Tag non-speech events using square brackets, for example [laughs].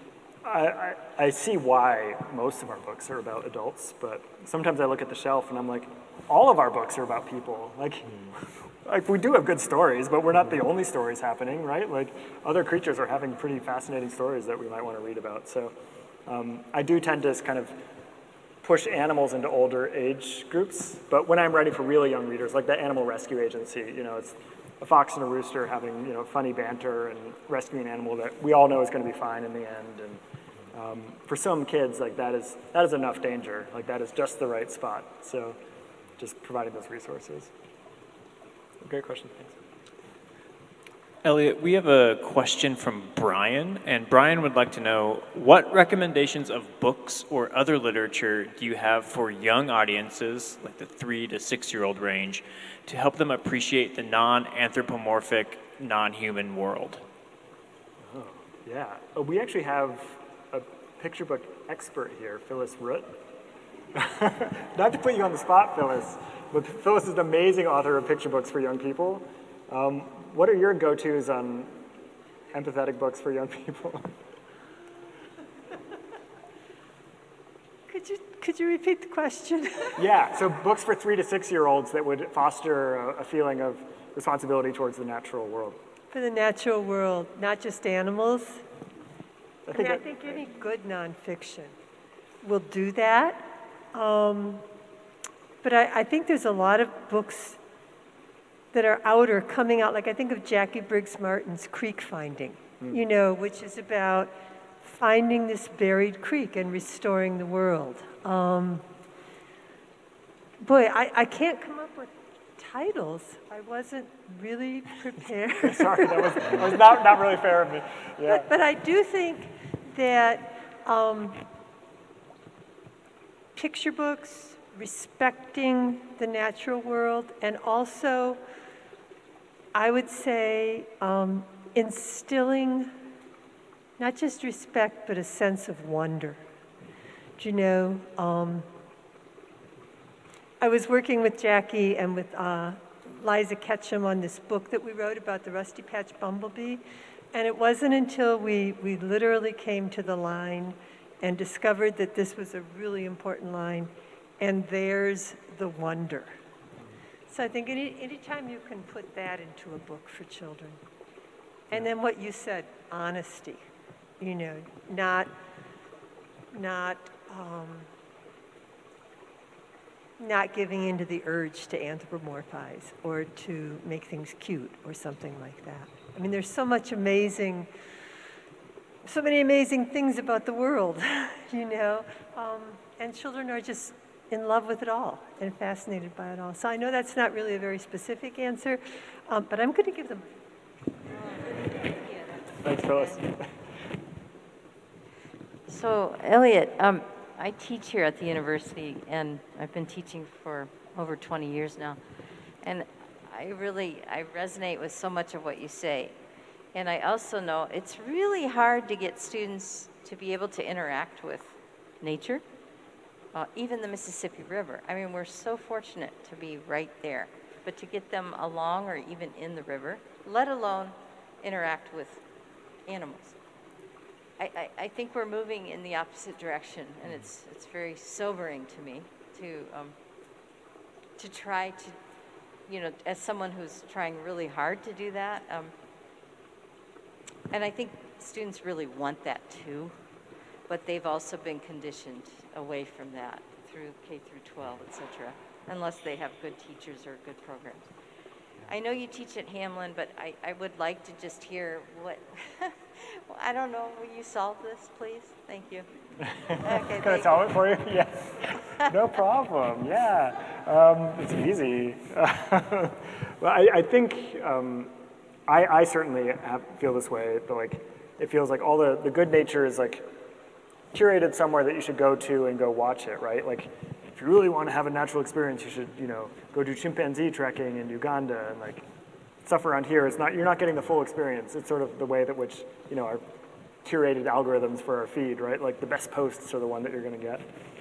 I, I, I, see why most of our books are about adults, but sometimes I look at the shelf and I'm like, all of our books are about people. Like, [laughs] like we do have good stories, but we're not the only stories happening, right? Like other creatures are having pretty fascinating stories that we might want to read about. So um, I do tend to kind of push animals into older age groups. But when I'm writing for really young readers, like the Animal Rescue Agency, you know, it's a fox and a rooster having you know funny banter and rescuing an animal that we all know is going to be fine in the end. And um, for some kids, like that is that is enough danger. Like that is just the right spot. So, just providing those resources. Great question. Thanks. Eliot, we have a question from Brian, and Brian would like to know what recommendations of books or other literature do you have for young audiences, like the three to six year old range, to help them appreciate the non anthropomorphic, non human world? Oh, yeah. Oh, we actually have a picture book expert here, Phyllis Root. [laughs] Not to put you on the spot, Phyllis, but Phyllis is an amazing author of picture books for young people. Um, what are your go-tos on empathetic books for young people? [laughs] Could you, could you repeat the question? [laughs] yeah, so books for three to six year olds that would foster a, a feeling of responsibility towards the natural world. For the natural world, not just animals. I, I think, mean, I think any good nonfiction will do that. Um, but I, I think there's a lot of books that are out or coming out. Like I think of Jackie Briggs Martin's Creek Finding, mm. you know, which is about finding this buried creek and restoring the world. Um, boy, I, I can't come up with titles. I wasn't really prepared. [laughs] Sorry, that was, that was not, not really fair of me. Yeah. [laughs] But, but I do think that um, picture books, respecting the natural world, and also, I would say, um, instilling not just respect, but a sense of wonder. Do you know, um, I was working with Jackie and with uh, Liza Ketchum on this book that we wrote about the Rusty Patch Bumblebee. And it wasn't until we, we literally came to the line and discovered that this was a really important line, and there's the wonder. So I think any anytime you can put that into a book for children, and then what you said, honesty you know, not, not, um, not giving into the urge to anthropomorphize or to make things cute or something like that. I mean, there's so much amazing, so many amazing things about the world, [laughs] you know, um, and children are just in love with it all and fascinated by it all. So I know that's not really a very specific answer, um, but I'm going to give them. Thanks, Phyllis. So, Eliot, um, I teach here at the university, and I've been teaching for over 20 years now. And I really, I resonate with so much of what you say. And I also know it's really hard to get students to be able to interact with nature, uh, even the Mississippi River. I mean, we're so fortunate to be right there. But to get them along or even in the river, let alone interact with animals. I, I, I, think we're moving in the opposite direction, and it's, it's very sobering to me to, um, to try to, you know, as someone who's trying really hard to do that. Um, and I think students really want that too, but they've also been conditioned away from that through K through 12, et cetera, unless they have good teachers or good programs. I know you teach at Hamline, but I, I would like to just hear what Well, [laughs] I don't know. Will you solve this, please? Thank you. [laughs] Okay, Can I solve it for you? [laughs] Yes. no problem. Yeah. Um, it's easy. well, I, I think um, I, I, certainly have, feel this way. But like, it feels like all the, the good nature is like curated somewhere that you should go to and go watch it, right? Like, if you really want to have a natural experience, you should, you know, go do chimpanzee trekking in Uganda and like stuff around here is not, you're not getting the full experience. It's sort of the way that which, you know, our curated algorithms for our feed, right? Like the best posts are the one that you're going to get.